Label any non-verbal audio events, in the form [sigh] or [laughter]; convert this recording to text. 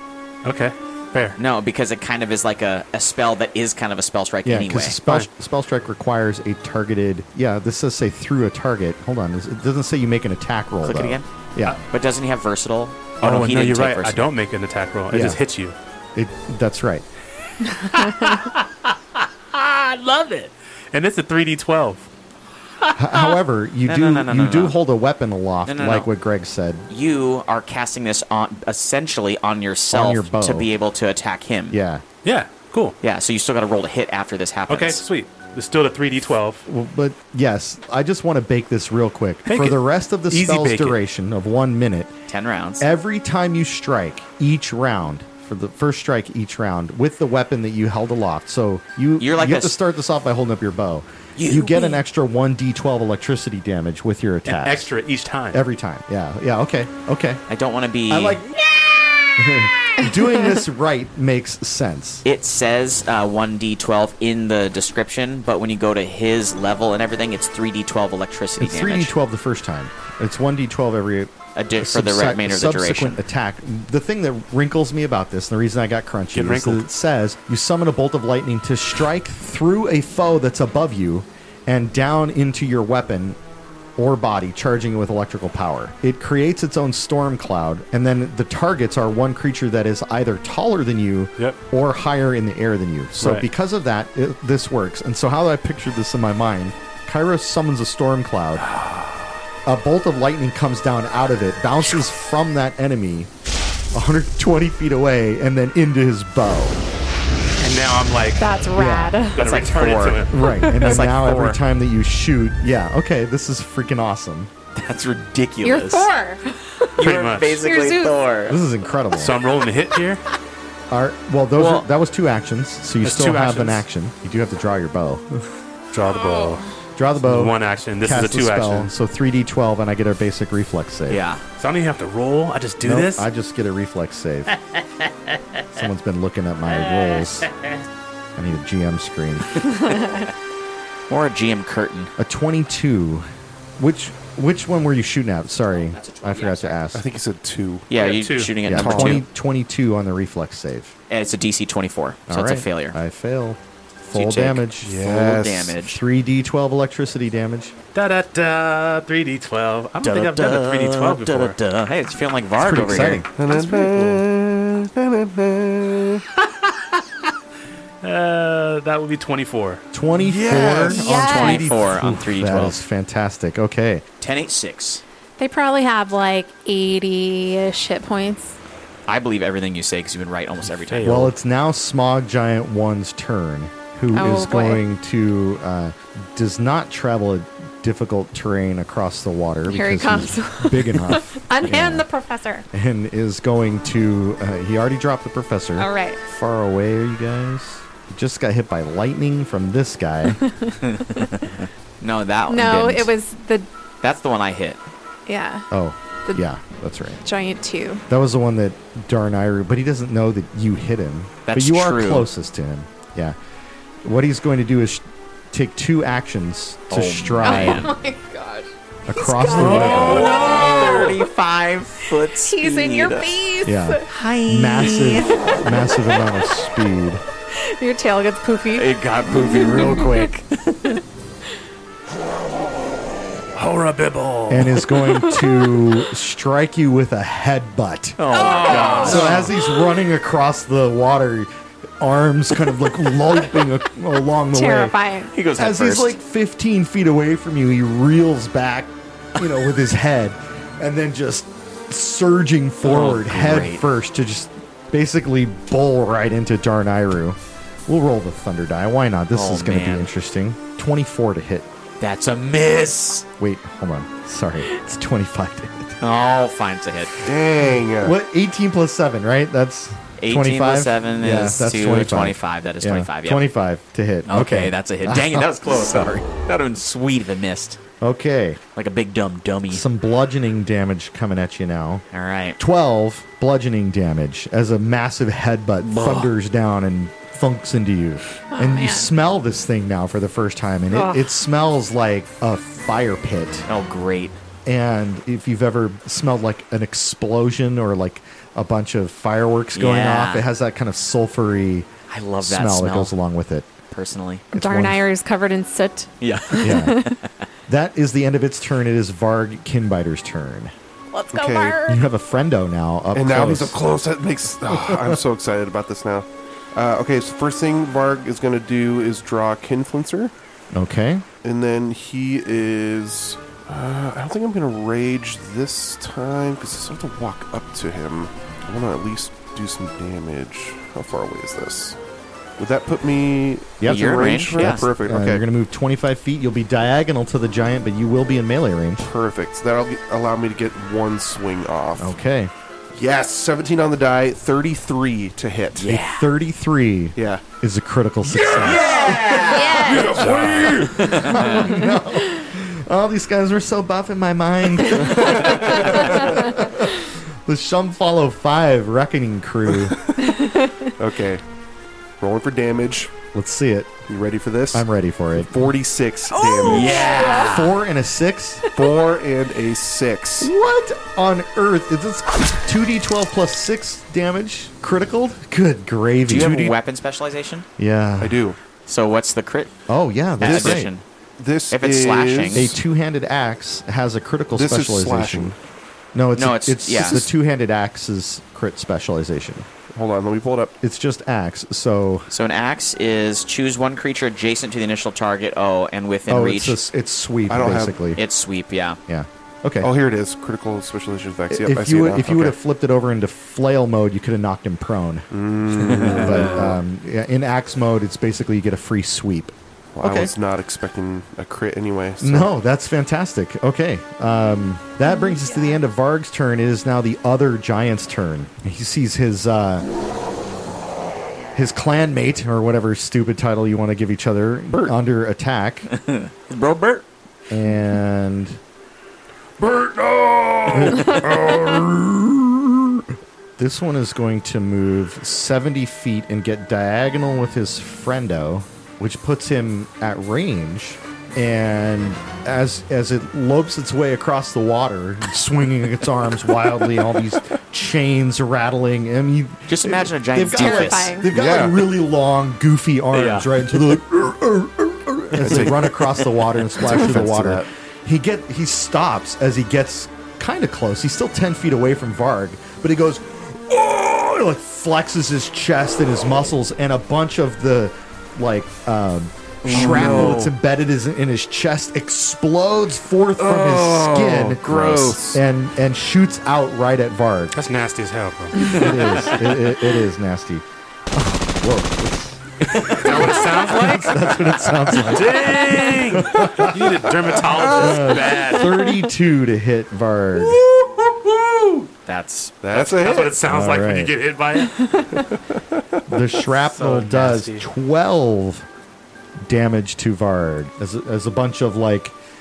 Okay, fair. No, because it kind of is like a, a spell that is kind of a spell strike Yeah, anyway. because spell, Fine. spell strike requires a targeted. Yeah, this does say through a target. Hold on, this- it doesn't say you make an attack roll. Click it though. again? Uh. Yeah, But doesn't he have versatile? Oh, no, he you're didn't take right. I versatile. don't make an attack roll. It Yeah. just hits you. it, that's right. I love it. And it's a 3d12. H- However, you Ah. No, do no, no, no, you no, do no. hold a weapon aloft, No, no, like no. what Greg said. you are casting this on essentially on yourself On your bow. to be able to attack him. Yeah, Yeah, cool. Yeah, so you still got to roll to hit after this happens. Okay, sweet. It's still the 3d12. Well, but yes, I just want to bake this real quick. Bake For it. the rest of the Easy spell's bake it. duration of one minute, 10 rounds. every time you strike each round for the first strike each round with the weapon that you held aloft. So you You're like you a have to s- start this off by holding up your bow. You, You get an win. extra one d12 electricity damage with your An attack. extra each time. every time. Yeah. Yeah. Okay. Okay. I don't want to be. I [laughs] like [laughs] doing this right makes sense. it says uh, 1d12 in the description, but when you go to his level and everything, it's 3d12 electricity It's damage. 3d12 the first time. It's 1d12 every A di- for the subse- remainder of the subsequent duration. attack. The thing that wrinkles me about this, and the reason I got crunchy, Get is that wrinkled. it says you summon a bolt of lightning to strike through a foe that's above you and down into your weapon or body, charging it with electrical power. It creates its own storm cloud, and then the targets are one creature that is either taller than you Yep. or higher in the air than you. So Right. because of that, it, this works. And so how I pictured this in my mind, Kairos summons a storm cloud a bolt of lightning comes down out of it, bounces from that enemy 120 feet away, and then into his bow. And now I'm like, That's rad. gonna like return it four. to him. [laughs] Right. And then like now Thor. every time that you shoot, yeah, okay, this is freaking awesome. That's You're ridiculous. Thor. Pretty You're much. basically You're Zeus. Thor. This is incredible. So I'm rolling a hit here. Our- well, those Well- are, that was two actions, so you That's still two have an actions. action. You do have to draw your bow. Draw the bow. Draw the bow. One action. This is cast a the two spell, action. So 3d12, and I get a basic reflex save. Yeah. So I don't even have to roll. I just do Nope, this. I just get a reflex [laughs] save. Someone's been looking at my rolls. I need a GM screen. Or a GM curtain. A 22. Which which one were you shooting at? Sorry, That's a I 20, yeah, forgot to ask. I think he said two. Yeah, Yeah, you're two. shooting at yeah, number 20, two. 22 on the reflex save. And it's a DC 24, so All it's a right, failure. I fail. So you Full take damage. Full Yes. damage. 3d12 electricity damage. Da da da. 3d12. I don't think I've done a 3d12 before. Da-da-da. Hey, it's feeling like Varg Pretty over exciting. here. That's pretty cool. Uh, that would be 24. 24 Yes. on Yes. 24 on 3d12. Oh, That is 3d12. fantastic. Okay. 10, 8, 6. They probably have like 80 ish hit points. I believe everything you say because you've been right almost every time. Hey. Well, it's now Smog Giant 1's turn, who is Oh, boy. going to, uh, does not travel a difficult terrain across the water Here he because he's big enough. [laughs] Unhand the professor. and is going to. Uh, he already dropped the professor. All right. Far away are you guys? Just got hit by lightning from this [laughs] guy. no, that one. no, didn't. it was the That's the one I hit. yeah Oh, The- yeah, that's right. giant two. [laughs] That was the one that darn Iru, but he doesn't know that you hit him. That's but you are true. closest to him. Yeah. What he's going to do is sh- take two actions to Oh, stride [laughs] man. my gosh. across the [laughs] room. 35 foot speed. He's in your face. Yeah. Hi. Massive, massive amount of speed. [laughs] Your tail gets poofy. It got poofy real quick. Hora Bibble. and is going to strike you with a headbutt. Oh, God. So as he's running across the water, arms kind of like [laughs] loping a- along the Terrifying. He goes way. As head he's first. like 15 feet away from you, he reels back, you know, with his head, and then just surging forward Oh, head great. first to just basically bowl right into Darnayru. We'll roll the thunder die. Why not? This Oh, is going to be man. interesting. 24 to hit. That's a miss. Wait, hold on. [laughs] Sorry, it's 25 to hit. Oh, finds a hit. Dang. What? 18 plus 7, right? That's 18 plus 25? seven Yeah, is that's two, 25. 25. That is 25, yep. 25 to hit. Okay, that's a hit. Dang it, [laughs] that was close. Sorry. That would have been sweet if it missed. Okay. Like a big dumb dummy. Some bludgeoning damage coming at you now. All right. 12 bludgeoning damage as a massive headbutt thunders down and thunks into you. Oh, and you smell this thing now for the first time, and Ugh. it, it smells like a fire pit. Oh, great. and if you've ever smelled like an explosion or like a bunch of fireworks going Yeah. off, it has that kind of sulfury I love that smell, that smell. goes along with it. Personally. It's Darn wonderful. Iris covered in soot. Yeah. [laughs] [laughs] Yeah. that is the end of its turn. It is Varg Kinbiter's turn. Let's go, [laughs] Okay. You Mark. have a friendo now up And close. now he's up close. That makes. Oh, [laughs] I'm so excited about this now. Uh, okay, so first thing Varg is going to do is draw Kinfluencer. Okay. And then he is. Uh, I don't think I'm going to rage this time because I still have to walk up to him. I want to at least do some damage. How far away is this? Would that put me Yep. in You're in range, for that? yes. Perfect. Uh, okay, You're going to move 25 feet. You'll be diagonal to the giant, but you will be in melee range. perfect. So that'll get, allow me to get one swing off. Okay. Yes, 17 on the die, 33 to hit. Yeah. A 33 Yeah. is a critical success. [laughs] Yeah. All these guys were so buff in my [laughs] mind. the Shumfollow 5 Reckoning Crew. Okay. Rolling for damage. Let's see it. You ready for this? I'm ready for it. 46 damage. Yeah. Four and a six? Four and a six. What on earth? Is this 2d12 plus six damage critical? Good Do gravy. you have 2D weapon specialization? yeah. I do. So what's the crit Oh, yeah. That's right. addition? This If it's is slashing. A two handed axe has a critical This is specialization. slashing. No, it's, No, a- it's- it's, yeah. the two handed axe's crit specialization. Hold on, let me pull it up. It's just axe, so. So an axe is choose one creature adjacent to the initial target. Oh, and within Oh, reach. it's, a s it's sweep, I don't have- basically. It's sweep. Yeah. yeah. Okay. Oh, here it is. Critical specialization effects. Yep, I if see you it now. would, if you Okay. would have flipped it over into flail mode, you could have knocked him prone. Mm. [laughs] but um, yeah, in axe mode, it's basically you get a free sweep. Well, I okay. was not expecting a crit anyway. so- No, that's fantastic. Okay, um, that brings us to the end of Varg's turn. It is now the other giant's turn. He sees his uh, his clanmate or whatever stupid title you want to give each other under attack, Bro, Bert. and Bert, no! [laughs] this one is going to move seventy feet and get diagonal with his friendo, which puts him at range. And as as it lopes its way across the water, swinging its arms wildly, all these chains rattling. I mean, Just imagine a giant They've got, like, doofus. Terrifying. They've got Yeah. like really long, goofy arms, Yeah. right? So they're like, "Ur, ur, ur, ur," as they run across the water and splash through offense the to water. that. He get he stops as he gets kind of close. He's still ten feet away from Varg, but he goes, oh, and, like flexes his chest and his muscles, and a bunch of the like. Um, Oh, Shrapnel that's embedded is- in his chest explodes forth from his skin, Oh, gross. and and shoots out right at Varg [laughs] That's nasty as hell, bro. it is. It, it, it is nasty. Whoa. It's, [laughs] Dang! you need a Uh, dermatologist bad. 32 to hit Varg. That's That's a That's what hit. it sounds All like when you right. get hit by it. The shrapnel [laughs] So does nasty. 12 damage to Vard as, as a bunch of like